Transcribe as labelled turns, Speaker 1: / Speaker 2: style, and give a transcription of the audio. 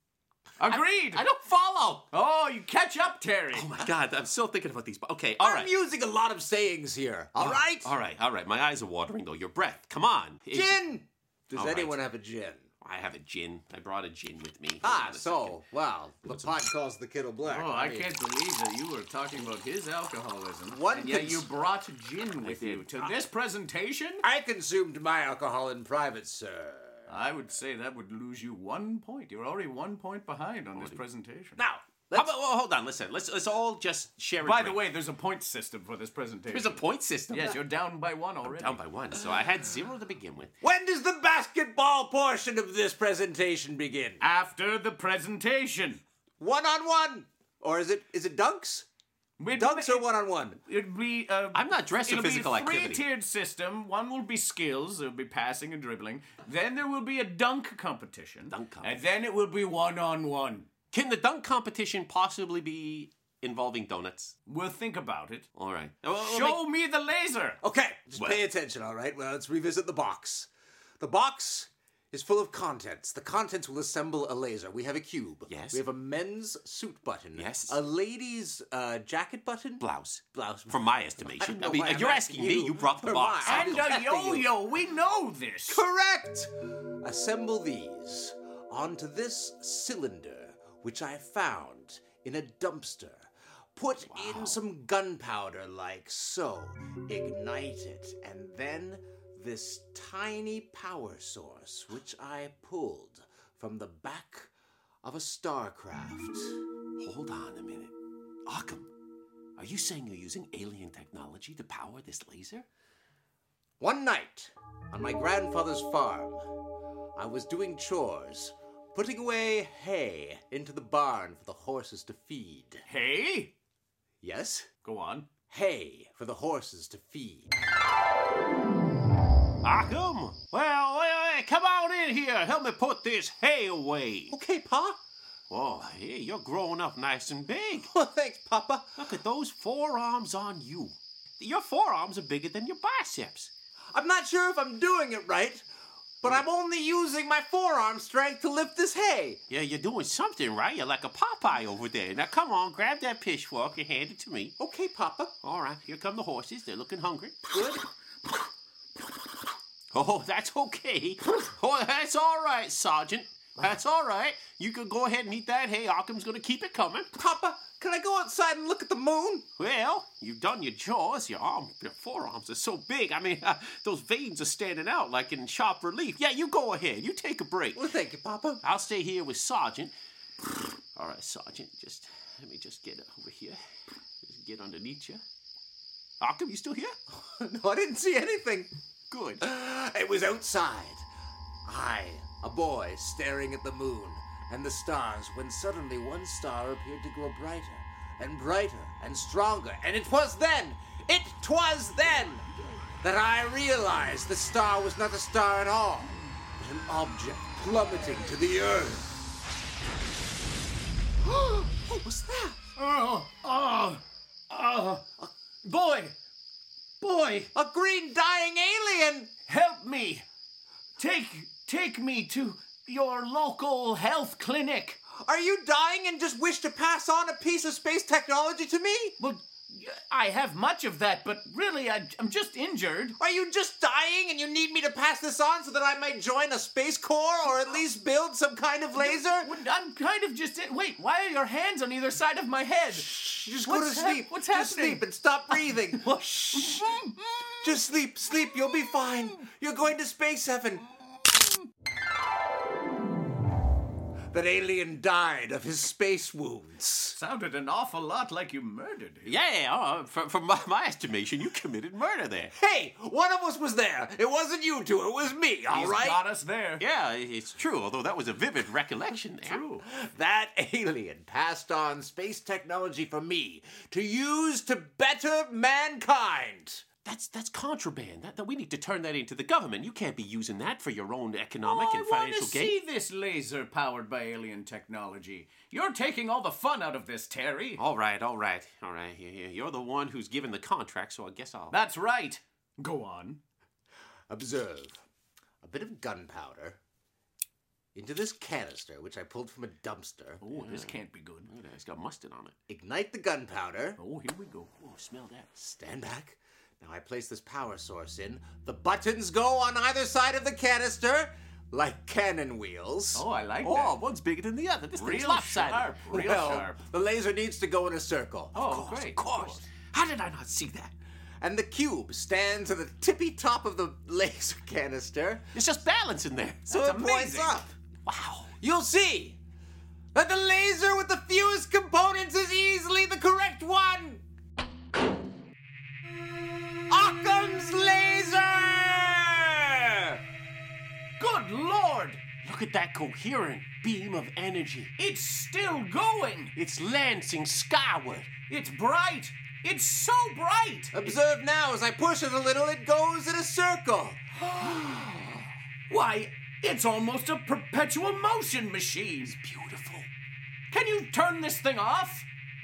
Speaker 1: Agreed.
Speaker 2: I don't follow.
Speaker 1: Oh, you catch up, Terry.
Speaker 2: Oh my god, I'm still thinking about these. bu- Okay, all
Speaker 3: I'm
Speaker 2: right.
Speaker 3: using a lot of sayings here. All right?
Speaker 2: All right, all right. My eyes are watering though. Your breath. Come on. It's-
Speaker 3: Gin! Does
Speaker 2: All right.
Speaker 3: anyone have a gin?
Speaker 2: I have a gin. I brought a gin with me. Hold
Speaker 3: Ah,
Speaker 2: on a second.
Speaker 3: so, wow. The pot calls the kettle black.
Speaker 1: Oh, I
Speaker 3: mean,
Speaker 1: can't believe that you were talking about his alcoholism.
Speaker 3: One
Speaker 1: and yet
Speaker 3: could-
Speaker 1: you brought gin with you to this presentation?
Speaker 3: I consumed my alcohol in private, sir.
Speaker 1: I would say that would lose you one point. You're already one point behind on this presentation.
Speaker 3: Now,
Speaker 2: How
Speaker 3: let's
Speaker 2: about, well, hold on. Listen, let's let's all just share. a
Speaker 1: By the
Speaker 2: drink.
Speaker 1: way, there's a point system for this presentation.
Speaker 2: there's a point system.
Speaker 1: Yes, you're down by one already.
Speaker 2: down by one. So I had zero to begin with.
Speaker 3: When does the basketball portion of this presentation begin?
Speaker 1: After the presentation.
Speaker 3: One on one, or is it is it dunks?
Speaker 1: We'd
Speaker 3: Dunks
Speaker 1: ma-
Speaker 3: or one on one?
Speaker 1: It'd be. Uh,
Speaker 2: I'm not dressed in
Speaker 1: it'll
Speaker 2: physical
Speaker 1: be a
Speaker 2: activity.
Speaker 1: Three-tiered system. One will be skills. There'll be passing and dribbling. Then there will be a dunk competition.
Speaker 2: Dunk
Speaker 1: And then it will be one-on-one.
Speaker 2: Can the dunk competition possibly be involving donuts?
Speaker 1: We'll think about it.
Speaker 2: All right. Well, we'll make-
Speaker 1: Show me the laser.
Speaker 2: Oh,
Speaker 3: Okay, just pay attention, all right? Well, let's revisit the box. The box is full of contents. The contents will assemble a laser. We have a cube.
Speaker 2: Yes.
Speaker 3: We have a men's suit button.
Speaker 2: Yes.
Speaker 3: A lady's uh, jacket button.
Speaker 2: blouse.
Speaker 3: Blouse.
Speaker 2: From my estimation. I,
Speaker 3: know
Speaker 2: mean,
Speaker 3: why I'm
Speaker 2: you're
Speaker 3: asking
Speaker 2: asking me.
Speaker 3: you.
Speaker 2: You brought the
Speaker 3: For
Speaker 2: box.
Speaker 3: mine.
Speaker 2: Uncle.
Speaker 1: And a
Speaker 3: Exactly.
Speaker 1: yo-yo. We know this.
Speaker 3: Correct! Assemble these onto this cylinder, which I found in a dumpster. Put in some gunpowder like so, ignite it, and then this tiny power source, which I pulled from the back of a starcraft.
Speaker 2: Hold on a minute. Arkham, are you saying you're using alien technology to power this laser?
Speaker 3: One night, on my grandfather's farm, I was doing chores, putting away hay into the barn for the horses to feed.
Speaker 1: Hey.
Speaker 3: Yes?
Speaker 1: Go on.
Speaker 3: Hay for the horses to feed.
Speaker 2: Arkham! Well, hey, hey, come on in here. Help me put this hay away.
Speaker 3: Okay, Pa.
Speaker 2: Oh, hey, you're growing up nice and big.
Speaker 3: Well, thanks, Papa.
Speaker 2: Look at those forearms on you. Your forearms are bigger than your biceps.
Speaker 3: I'm not sure if I'm doing it right, but I'm only using my forearm strength to lift this hay.
Speaker 2: Yeah, you're doing something right. You're like a Popeye over there. Now, come on, grab that pitchfork and hand it to me.
Speaker 3: Okay, Papa.
Speaker 2: All right, here come the horses. They're looking hungry.
Speaker 3: Good.
Speaker 2: Oh, that's okay. Oh, that's all right, Sergeant. That's all right. You can go ahead and eat that hay. Arkham's going to keep it coming.
Speaker 3: Papa, can I go outside and look at the moon?
Speaker 2: Well, you've done your jaws. Your arm, your forearms are so big. I mean, those veins are standing out like in sharp relief. Yeah, you go ahead. You take a break.
Speaker 3: Well, thank you, Papa.
Speaker 2: I'll stay here with Sergeant. All right, Sergeant, just let me just get over here. Just get underneath you. Arkham, you still here?
Speaker 3: no, I didn't see anything.
Speaker 2: Good.
Speaker 3: It was outside. I, a boy, staring at the moon and the stars when suddenly one star appeared to grow brighter and brighter and stronger. And it was then, it was then, that I realized the star was not a star at all, but an object plummeting to the earth. what was that?
Speaker 1: Oh, oh, oh. Boy, boy,
Speaker 3: A green dying alien!
Speaker 1: help me. Take, take me to your local health clinic.
Speaker 3: Are you dying and just wish to pass on a piece of space technology to me?
Speaker 1: Well, I have much of that, but really, I, I'm just injured.
Speaker 3: Are you just dying and you need me to pass this on so that I might join a space corps or at least build some kind of laser?
Speaker 1: I'm kind of just. Wait, why are your hands on either side of my head?
Speaker 3: Just go
Speaker 1: What's
Speaker 3: to
Speaker 1: hap-
Speaker 3: sleep.
Speaker 1: what's
Speaker 3: just
Speaker 1: happening?
Speaker 3: sleep and stop breathing.
Speaker 1: What?
Speaker 3: just sleep, sleep. You'll be fine. You're going to space heaven. that Alien died of his space wounds.
Speaker 1: Sounded an awful lot like you murdered him.
Speaker 2: Yeah, uh, from, from my, my estimation, you committed murder there.
Speaker 3: Hey, one of us was there. It wasn't you two, it was me, all
Speaker 1: He's
Speaker 3: right?
Speaker 1: got us there.
Speaker 2: Yeah, it's true, although that was a vivid recollection there. True.
Speaker 3: That alien passed on space technology for me to use to better mankind.
Speaker 2: That's that's contraband. That, that we need to turn that into the government. You can't be using that for your own economic
Speaker 1: Oh, I
Speaker 2: and
Speaker 1: want to
Speaker 2: financial gain.
Speaker 1: see this laser powered by alien technology. You're taking all the fun out of this, Terry.
Speaker 2: All right, all right, all right. You- you- You're the one who's given the contract, so I guess I'll.
Speaker 1: That's right. Go on.
Speaker 3: Observe a bit of gunpowder into this canister, which I pulled from a dumpster.
Speaker 1: Oh, this can't be good.
Speaker 2: Look at that, uh, It's got mustard on it.
Speaker 3: Ignite the gunpowder.
Speaker 1: Oh, here we go.
Speaker 2: Oh, smell that.
Speaker 3: Stand back. Now I place this power source in. The buttons go on either side of the canister like cannon wheels.
Speaker 1: Oh, I like
Speaker 2: Oh,
Speaker 1: that.
Speaker 2: one's bigger than the other. This thing's
Speaker 1: Real
Speaker 2: lopsided.
Speaker 1: sharp. Real
Speaker 3: well,
Speaker 1: sharp.
Speaker 3: the laser needs to go in a circle.
Speaker 1: Oh,
Speaker 2: Of course,
Speaker 1: great.
Speaker 2: of course. How did I not see that?
Speaker 3: and the cube stands at the tippy top of the laser canister,
Speaker 2: It's just balance in there.
Speaker 3: so
Speaker 1: That's
Speaker 3: it points
Speaker 1: amazing.
Speaker 3: up.
Speaker 2: Wow.
Speaker 3: You'll see that the laser with the fewest components is easily the correct one. Occam's laser.
Speaker 1: Good lord!
Speaker 2: Look at that coherent beam of energy.
Speaker 1: It's still going!
Speaker 2: It's lancing skyward. Uh,
Speaker 1: It's bright! It's so bright!
Speaker 3: Observe now as I push it a little, it goes in a circle.
Speaker 1: Why, it's almost a perpetual motion machine! It's beautiful. Can you turn this thing off?